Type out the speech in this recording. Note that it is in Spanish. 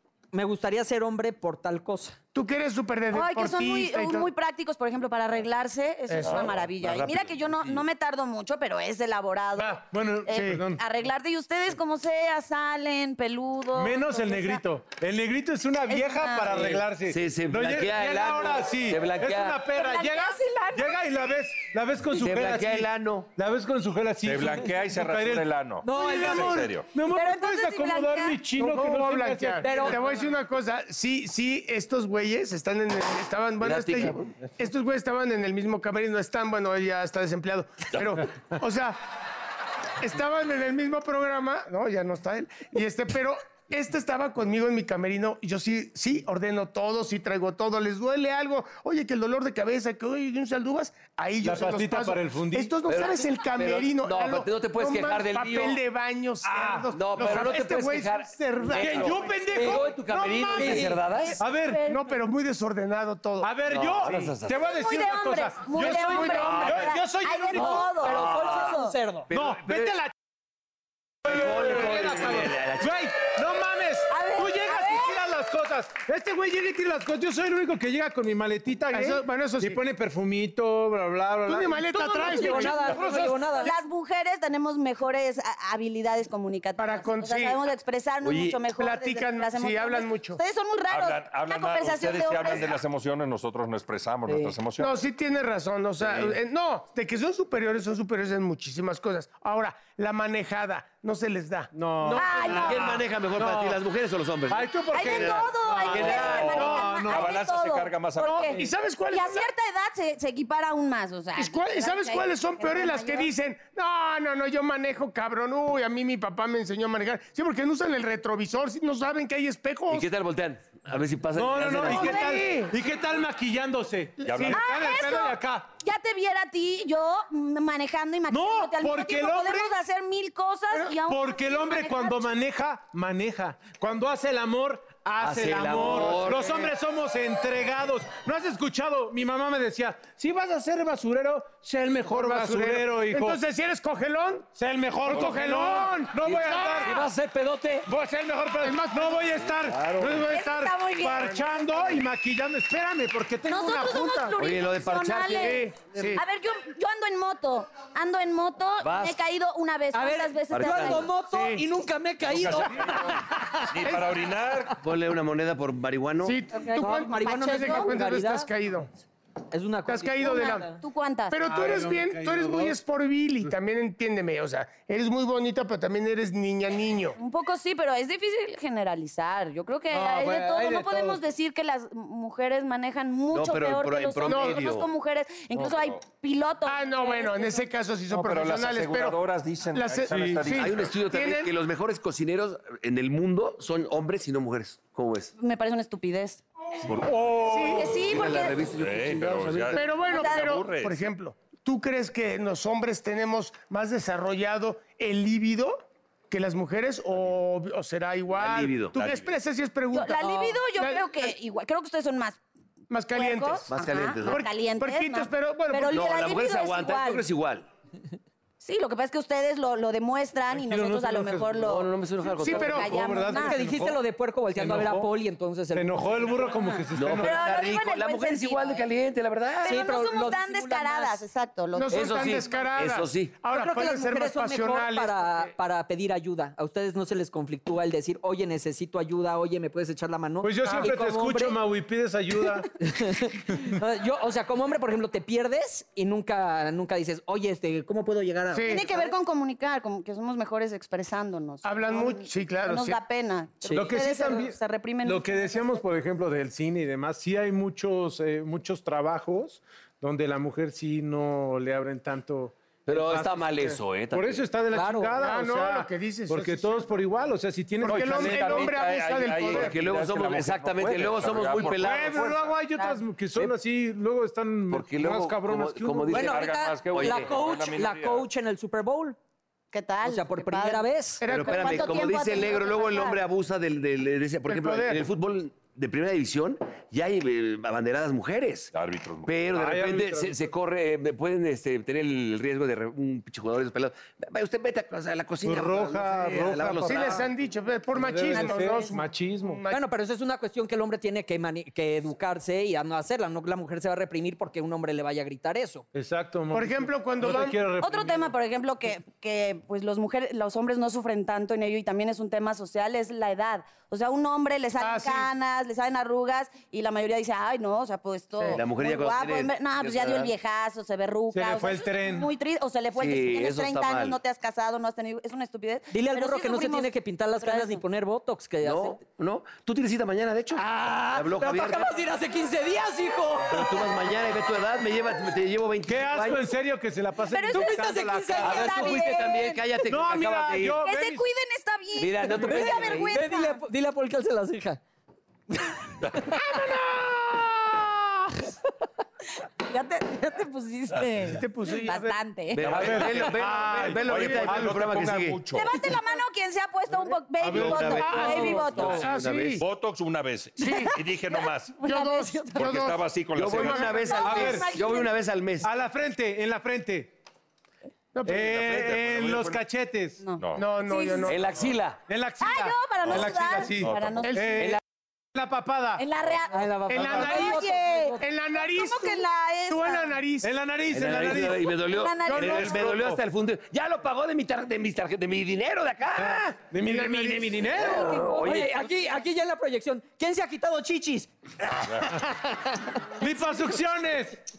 Me gustaría ser hombre por tal cosa. Tú que eres súper de Ay, que son muy, deportista y todo. muy prácticos, por ejemplo, para arreglarse, eso, es una maravilla. más Y mira rápido, que yo no, sí. no me tardo mucho, pero es elaborado. Ah, bueno, Eh, sí, perdón. Arreglarte y ustedes, como sea, salen peludos. Menos lo el que sea. negrito. El negrito es una vieja una- para arreglarse. Sí, se lle- blanquea el llega ahora ano, sí. se blanquea. Es una perra. blanquea Llega, el ano. llega y la ves, la ves con su Se gel así. blanquea el ano. La ves con su gel así. Se blanquea y se Su carel. rasura el ano. No, es el en serio. Mi amor, Pero ¿me puedes entonces, si acomodar blanquea- mi chino ¿Cómo que va no a sé qué blanquear? hacer? Pero- Te voy a decir una cosa. Sí, sí, estos güeyes están en el, estaban, bueno, Gratis, este- cabrón. estos güeyes estaban en el mismo camerino. Están, bueno, él ya está desempleado. Pero, o sea, estaban en el mismo programa. No, ya no está él. Y este, pero este estaba conmigo en mi camerino. y Yo sí, sí, ordeno todo, sí traigo todo. Les duele algo. Oye, que el dolor de cabeza, que oye, un saldubas. Ahí yo La se los pastita paso. para el fundí. Estos no Pero- sabes el pero- camerino. no, Lalo, pero no te puedes quejar manches, del papel mío. de baño, cerdos. No, Los- pero no te este puedes güey es un quejar. cerda- de ¿Que eso. yo, pendejo? Llegó en tu No camerino y mames. te cerdadas? A ver, No, pero muy desordenado todo. a ver, No, yo sí. te voy a Muy decir de una hombres, cosa. muy yo de soy, hombres. yo- yo, soy el Hay de único. todo. Pero Paul sí es un cerdo. Pero- No, pero- vete a la Güey, no mames. A ver, Tú llegas a ver. y tiras las cosas. Este güey llega y tira las cosas. Yo soy el único que llega con mi maletita. gay, Eso- bueno, eso sí. Y pone perfumito, bla, bla, bla. Tú bla. ni maleta Todo lo traes, que güey. No llevas. nada, no llevo nada. Las mujeres tenemos mejores a- habilidades comunicativas. Para con- O sea, sí. sabemos expresarnos Oye, mucho mejor. desde platican, las sí, emociones. hablan mucho. Ustedes son muy raros. Hablan, Una hablan más, conversación ustedes sí de hablan de hombres. las emociones, nosotros no expresamos nuestras emociones. No, sí tienes razón. O sea, eh, no, de que son superiores, son superiores en muchísimas cosas. Ahora, la manejada no se les da. No. Ay, no. ¿Quién maneja mejor para ti, las mujeres o los hombres? Ay, tú Hay porque. de todo, hay mujeres que no, manejan no. más, hay de Abalanza se todo. carga más a- ¿Por No, qué? ¿y sabes cuál Y es a la- cierta edad se, se equipara aún más, o sea. ¿Y Pues, cuál- claro ¿Sabes que hay cuáles son gente peores las que mayor. dicen? No, no, no, yo manejo, cabrón. Uy, a mí mi papá me enseñó a manejar. Sí, porque no usan el retrovisor, sí, no saben que hay espejos. ¿Y qué tal voltean? A ver si pasa. No, no, no. ¿Y No, qué güey. tal, ¿y qué tal maquillándose? Ya hablamos. Acá del eso. pelo y acá. Ya te viera a ti, yo mm, manejando y maquillándote al mismo porque tiempo. el hombre- Podemos hacer mil cosas y aún Porque el así hombre manejar. cuando maneja, maneja. Cuando hace el amor, hace, el amor. Los hombres somos entregados. ¿No has escuchado? Mi mamá me decía, si vas a ser basurero, sé el mejor basurero, hijo. Entonces, si eres cogelón, sé el mejor cogelón. No voy ¿Y a estar... vas a ser pedote? Voy a ser el mejor, pero no voy a estar, no voy a Eso estar está muy bien. parchando y maquillando. Espérame, porque tengo Nosotros una somos junta. Oye, lo de parchar, pluriprofesionales. sí, sí. A ver, yo, yo ando en moto. Ando en moto, Vas. me he caído una vez. A ¿Cuántas ver, veces te yo has ando caído? moto Sí. y nunca me he caído. Ni para orinar. Ponle una moneda por marihuano. sí, tú cuántas marihuana no es veces que legal, cuentas veces te has vulgaridad. caído. Es una Te has caído de la... ¿Tú cuántas? Pero tú Ay, eres no, me he bien, tú caído eres muy dos. sportbilly, también entiéndeme, o sea, eres muy bonita, pero también eres niña niño. Un poco sí, pero es difícil generalizar. Yo creo que hay pues, bueno, de todo. hay de no podemos todo. decir que las mujeres manejan mucho pero en peor pro- que en los hombres. promedio. Yo conozco mujeres, incluso hay pilotos. este, Ah, no, bueno, en ese caso sí son No, pero las profesionales, pero aseguradoras dicen, las- ahí están sí, las sí. Hay un estudio también Tienen- que los mejores cocineros en el mundo son hombres y no mujeres. ¿Cómo es? Me parece una estupidez. Que sí, Mira la porque... revista, yo, qué Ey, chingados, pero a ver. ya- Pero bueno, O sea, pero, aburres. por ejemplo, ¿tú crees que los hombres tenemos más desarrollado el líbido que las mujeres o, o será igual? La libido. ¿Tú La qué libido. expresas si es pregunta? La libido yo La- creo que igual. Creo que ustedes son más Más calientes. puercos, Más ajá, calientes, ¿no? Más calientes. Porquitos, más- pero bueno, pero porque- No, la la mujer libido se es aguanta, el igual. hombre es igual. Sí, lo que pasa es que ustedes lo, lo demuestran y Tranquilo, no nosotros te a lo enojes. mejor lo... No, no, no me estoy enojado. Sí, pero- callamos ¿verdad? más. Es Es que dijiste lo de puerco volteando a ver a enojó? Poli, entonces Se el... enojó el burro como que se está No, pero enojando. no está digo en rico. el La buen mujer Ah, es sentido, igual de ¿eh? caliente, la verdad. Pero Sí, pero no lo somos tan disimulan descaradas, más. exacto. lo- No son Eso tan sí, descaradas. eso sí. Yo Ahora, creo que pueden las ser más mujeres son mejor pasionales. para, para pedir ayuda. A ustedes no se les conflictúa el decir, oye, necesito ayuda, oye, ¿me puedes echar la mano? Ah. Pues yo Ah. Y siempre te como escucho, hombre- Mau, y pides ayuda. No, Yo, o sea, como hombre, por ejemplo, te pierdes y nunca, nunca dices, oye, este, ¿cómo puedo llegar a...? Sí. Tiene que ver con comunicar, como que somos mejores expresándonos. Hablan No- mucho, sí, claro, no Nos sí. da pena. Sí. Lo que sí Ustedes se- también- Se reprimen. Lo mucho. que decíamos, por ejemplo, del cine y demás, sí hay muchos, eh, muchos trabajos donde la mujer sí no le abren tanto. Pero el está paso. mal eso, ¿eh? Por También. eso está de la Claro. chingada. Ah, o no, sea, lo que dices, Porque eso sí. todos por igual, o sea, si tienes Porque el mucha hombre, neta, el hombre Ahorita abusa hay- del hay- poder. Porque luego Es que la somos, mujer no exactamente, puede, luego la somos verdad, muy por- pelados. Bueno, luego hay otras que son así, luego están Porque más luego, cabronas como- que uno. como dice- Bueno, Cargan ahorita más que uno. la Oye, coach, es la la minoría. coach en el Super Bowl. ¿Qué tal? O sea, por Qué padre. primera vez. Era Pero como- espérame, ¿Cuánto como tiempo dice ha el tenido negro, que luego el pasar? hombre abusa del, del- de ese- por Del ejemplo, poder. en el fútbol de primera división ya hay eh, abanderadas mujeres. Árbitros. Pero de Hay repente árbitros. se, se corre, eh, pueden este, tener el riesgo de re- un pinche jugador de los pelados. Vaya, Usted vete a, a la cocina. Pues roja, no sé, a roja, lavar los Sí platos. les han dicho, pero por Como debe de machismo, ser, ¿no? Machismo. Machi- Bueno, pero eso es una cuestión que el hombre tiene que, mani- que educarse y a no hacerla. No que la mujer se va a reprimir porque un hombre le vaya a gritar eso. Exacto. Por Mauricio. ejemplo, cuando No te van- quiero Otro reprimir. tema, por ejemplo, que, que, pues los mujeres, los hombres no sufren tanto en ello y también es un tema social, es la edad. O sea, un hombre le salen Ah, sí. canas, le salen arrugas y la mayoría dice, ay, no, o sea, pues esto. Sí, la mujer muy ya cuando guapo, tiene en ver- no, pues ya cierta dio el edad. viejazo, se ve ruca. Se le o sea, fue el eso es tren. Muy triste, o se le fue Sí, el tren. Tienes eso está 30 años, mal. no te has casado, no has tenido. Es una estupidez. Dile al pero burro sí que no se sufrimos tiene que pintar las contra canas eso. ni poner botox. Que No, hace- no. Tú tienes cita mañana, de hecho. Ah, habló Pero tú Javier. acabas de ir hace 15 días, hijo. Pero tú vas mañana y ve tu edad, me lleva, te llevo 20 Qué asco, en serio, que se la pasen. Pero eso pintando está hace la 15 cara. A ver, Está tú fuiste bien. también, cállate. No, acabas mira, de ir. yo- Que se Ven. cuiden, está bien. Mira, no te Pero puedes esa reír. vergüenza. Ve, dile, a- dile a Paul que alce las ceja. Ya te, ya te pusiste. te puse- Bastante. Ve- A ver. Velo, velo, Ay, velo Oye, ahorita Paul, en el no te programa que pongas sigue. mucho. Levante la mano quien se ha puesto un bo- baby ver, una bottle. vez. Baby bottle. Ah, Una sí. vez. Botox una vez. Y dije no más. Yo dos, yo Porque dos. estaba así con Yo la voy ceja. una vez No, al ver. mes. Yo voy una vez al mes. A la frente, en la frente. No, pero- Eh, frente, pues, la voy en a los poner- cachetes. No. No. No, no, yo no. En la axila. En la axila. Ay, Ah, no, para no En la axila, sudar. sí. No, Para no Él- sudar. Eh, en la- en la papada. En la real. En la nariz. Oye. En la nariz. ¿Cómo que en la Tú en esa? la nariz. En la nariz, en la Y nariz. me dolió. En la nariz. en el- Me dolió hasta el fondo. Ya lo pagó de mi tar- de mis tarje- de mi dinero de Ah, acá. De mi, de mi- de mi dinero. Oye, aquí, aquí ya en la proyección. ¿Quién se ha quitado chichis? Liposucciones.